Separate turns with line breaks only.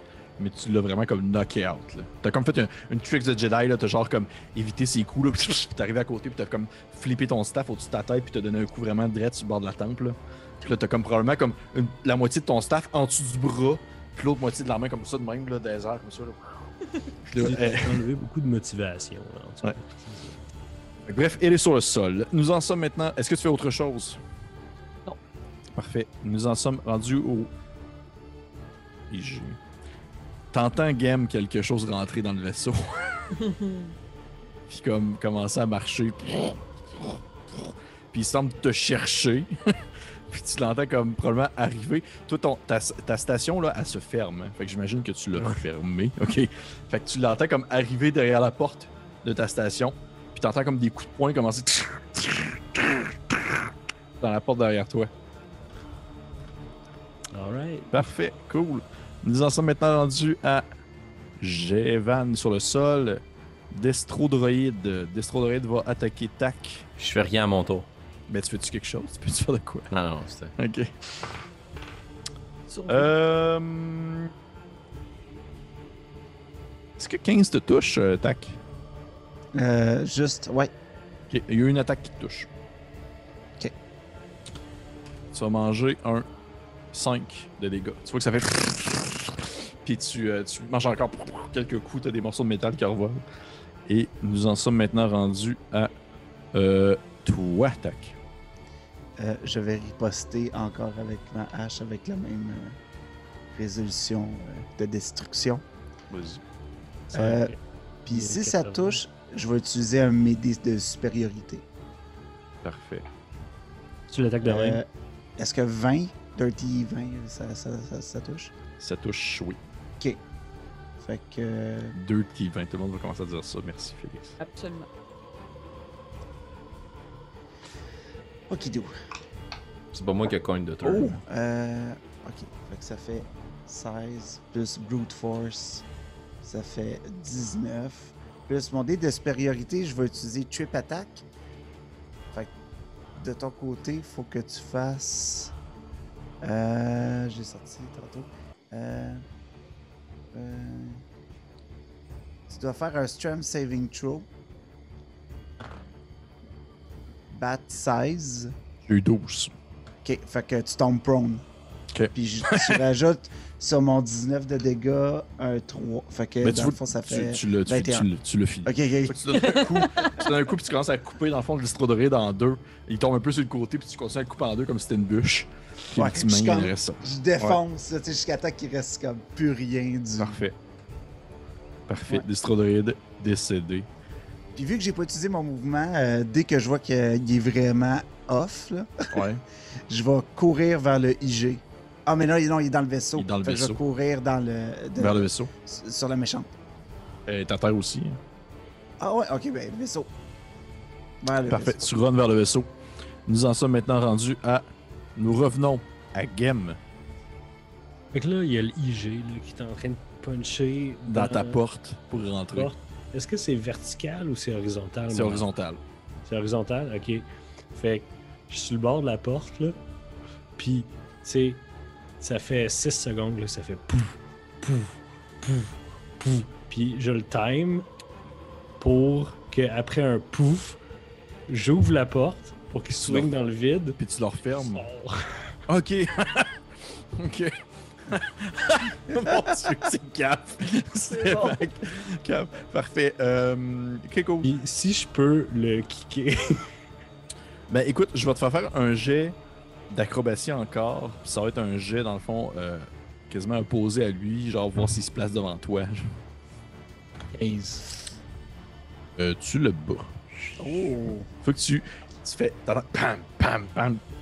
mais tu l'as vraiment comme knocké out. T'as comme fait un- une trick de Jedi, t'as genre comme évité ses coups, là, t'es arrivé à côté, puis t'as comme flippé ton staff au-dessus de ta tête, puis t'as donné un coup vraiment direct sur le bord de la tempe. Là. Puis là, t'as comme probablement comme la moitié de ton staff en dessous du bras, puis l'autre moitié de la main comme ça, de même, là, des comme ça. Là. Là, elle-
J'ai enlevé beaucoup de motivation. Là, en tout cas.
Ouais. Fait que Bref, elle est sur le sol. Nous en sommes maintenant. Est-ce que tu fais autre chose?
Non.
Parfait. Nous en sommes rendus au. IG. T'entends Game quelque chose rentrer dans le vaisseau. Puis comme commencer à marcher. Puis il semble te chercher. Puis tu l'entends comme probablement arriver. Toi, ton, ta, ta station, là, elle se ferme. hein. Fait que j'imagine que tu l'as fermée. OK? Fait que tu l'entends comme arriver derrière la porte de ta station. Puis t'entends comme des coups de poing commencer dans la porte derrière toi.
Alright.
Parfait, cool. Nous en sommes maintenant rendus à Jevan sur le sol. Destrodroïde. Destrodroïde va attaquer Tac.
Je fais rien à mon tour.
Ben, tu fais-tu quelque chose? Tu peux-tu faire de quoi?
Non, non, c'était.
Ok. Euh... Est-ce que 15 te touche, euh, Tac?
euh, juste, ouais.
Ok, il y a une attaque qui te touche.
Ok.
Tu vas manger un 5 de dégâts. Tu vois que ça fait. Puis tu, euh, tu manges encore quelques coups, tu as des morceaux de métal qui revolent. Et nous en sommes maintenant rendus à euh, toi, Tac.
Euh, je vais riposter encore avec ma hache avec la même euh, résolution euh, de destruction.
Vas-y.
Euh,
Ok.
Puis si ça
80.
touche, je vais utiliser un médé de supériorité.
Parfait.
Tu l'attaques de même?
Est-ce que 20, Dirty 20, ça, ça, ça, ça touche?
Ça touche, oui.
Fait que...
Deux qui 20. Tout le monde va commencer à dire ça. Merci, Félix.
Absolument.
Okidou.
C'est pas moi qui ai coin de turn.
Oh! Euh, ok. Fait que ça fait 16 plus Brute Force. Ça fait 19. Plus mon dé de supériorité, je vais utiliser Trip Attack. Fait que de ton côté, il faut que tu fasses. Euh, J'ai sorti tantôt. Euh, euh, tu dois faire un Strength Saving Throw. Bat 16.
J'ai eu 12.
Ok, fait que tu tombes prone.
Ok.
Puis je- tu rajoutes sur mon 19 de dégâts un 3. Fait que
Mais tu
dans
vois,
le fond, ça
tu,
fait.
tu l'as tu,
21.
tu tu l'as fini.
Ok,
Fait
ok.
que tu donnes un coup, tu donnes un coup puis tu commences à couper dans le fond de l'istrodoride en deux. Il tombe un peu sur le côté puis tu continues à le couper en deux comme si c'était une bûche. Puis
Ouais, suis
main,
comme-
il reste ça.
Je défonce, là, tu sais, jusqu'à temps qu'il reste comme plus rien du.
Parfait. Parfait.
Ouais.
Décédé.
Puis vu que j'ai pas utilisé mon mouvement, euh, dès que je vois qu'il est vraiment off, là,
Ouais.
je vais courir vers le IG. Ah, mais là, non, il est dans le vaisseau.
Il est dans le
Fait que Je
vaisseau.
vais courir dans le, de-
Vers le vaisseau.
sur la méchante.
Euh, T'as terre aussi.
Ah ouais, ok, ben, le vaisseau. Vers le
Parfait.
vaisseau.
Tu runs vers le vaisseau. Nous en sommes maintenant rendus à. Nous revenons à Gem
Fait que là, il y a l'IG là, qui est en train de puncher
dans ta porte pour rentrer.
porte. Est-ce que c'est vertical ou c'est horizontal?
C'est horizontal.
C'est horizontal? Ok. Fait que je suis sur le bord de la porte, là. Puis, tu sais, ça fait 6 secondes, là, ça fait pouf, pouf, pouf, pouf. Puis, je le time pour qu'après un pouf, j'ouvre la porte pour qu'il swing dans le vide.
Puis tu le refermes. Ok. ok. Mon dieu, c'est cap. C'est
bon.
Parfait. Euh.
Puis, si je peux le kicker?
Ben écoute, je vais te faire faire un jet d'acrobatie encore. Puis ça va être un jet, dans le fond, euh, quasiment opposé à lui. Genre voir s'il se place devant toi.
15.
Euh, tu le bats.
Oh!
Faut que tu, tu fais. Pam, pam, pam.